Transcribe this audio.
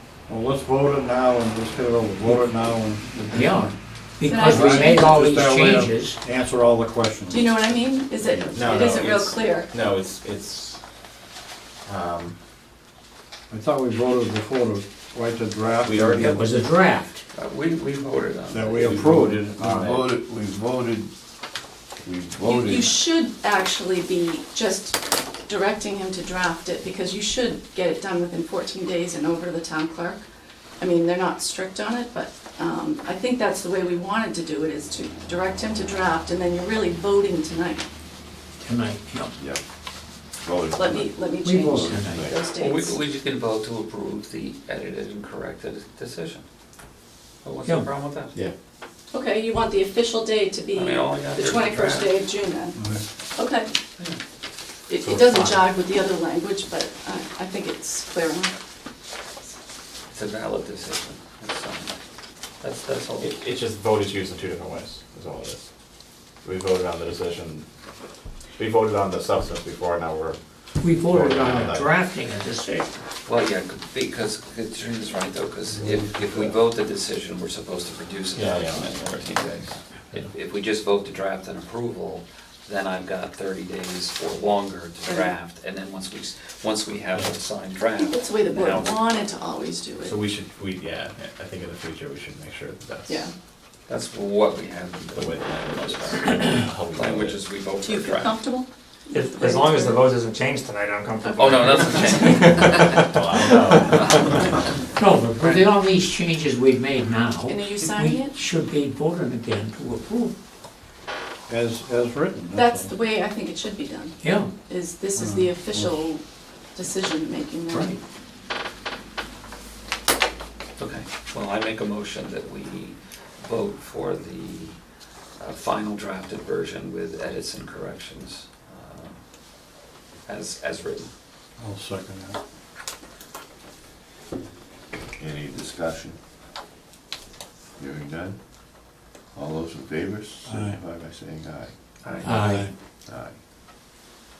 Well, let's vote it now and just get it over, vote it now and. yeah, because we made all these changes. Answer all the questions. Do you know what I mean? Is it, No, it no, isn't real it's- clear. No, it's, it's, um, I thought we voted before to write the draft. We already It was a draft. uh, we, we voted on. That it. we approved it. we voted, we voted, we You, you voted, should actually be just directing him to draft it, because you should get it done within fourteen days and over to the town clerk. I mean, they're not strict on it, but, um, I think that's the way we wanted to do it, is to direct him to draft, and then you're really voting tonight. Tonight, yeah. yep. Voted. Let me, let me We change voted tonight. those Well, we, dates. we just can vote to approve the edited and corrected decision. But What's Yeah. the problem with that? Yeah. Okay, you want the official day to be I mean, all the I got there is the twenty-first draft. day of June then? Uh, Okay. It, So it it's doesn't fine. jive with the other language, but I, I think it's clear enough. It's a valid decision. It's, um, That's, that's all. It, it's just voted used in two different ways, is all it is. We voted on the decision, we voted on the substance before, now we're, We voted on Voted. the drafting of this, Well, yeah, because, Katrina's right though, because if, if we vote the decision, we're supposed to produce a Mm-hmm. Yeah, yeah. document in fourteen days. If, if we just vote to draft an approval, then I've got thirty days or longer to Right. draft, and then once we, s- once we have a signed draft. I think that's the way the board now- wanted to always do it. so we should, we, yeah, I think in the future, we should make sure that that's. Yeah. That's what we have. in The way the language is. How we The vote Language it. is we vote Do for you a feel draft. comfortable? If, as long as the vote doesn't change tonight, I'm comfortable. Oh, no, that's okay. Well, Oh, I don't know. no, but with all these changes we've made now. And are you signing We it? should be voted again to approve, As, as written. That's all. the way I think it should be done, yeah, is this is Mm. the official decision-making now. right. Okay, well, I make a motion that we vote for the uh, final drafted version with edits and corrections uh, as, as written. I'll second that. Any discussion? Hearing none? All those in favor, signify by saying aye. Aye. Aye.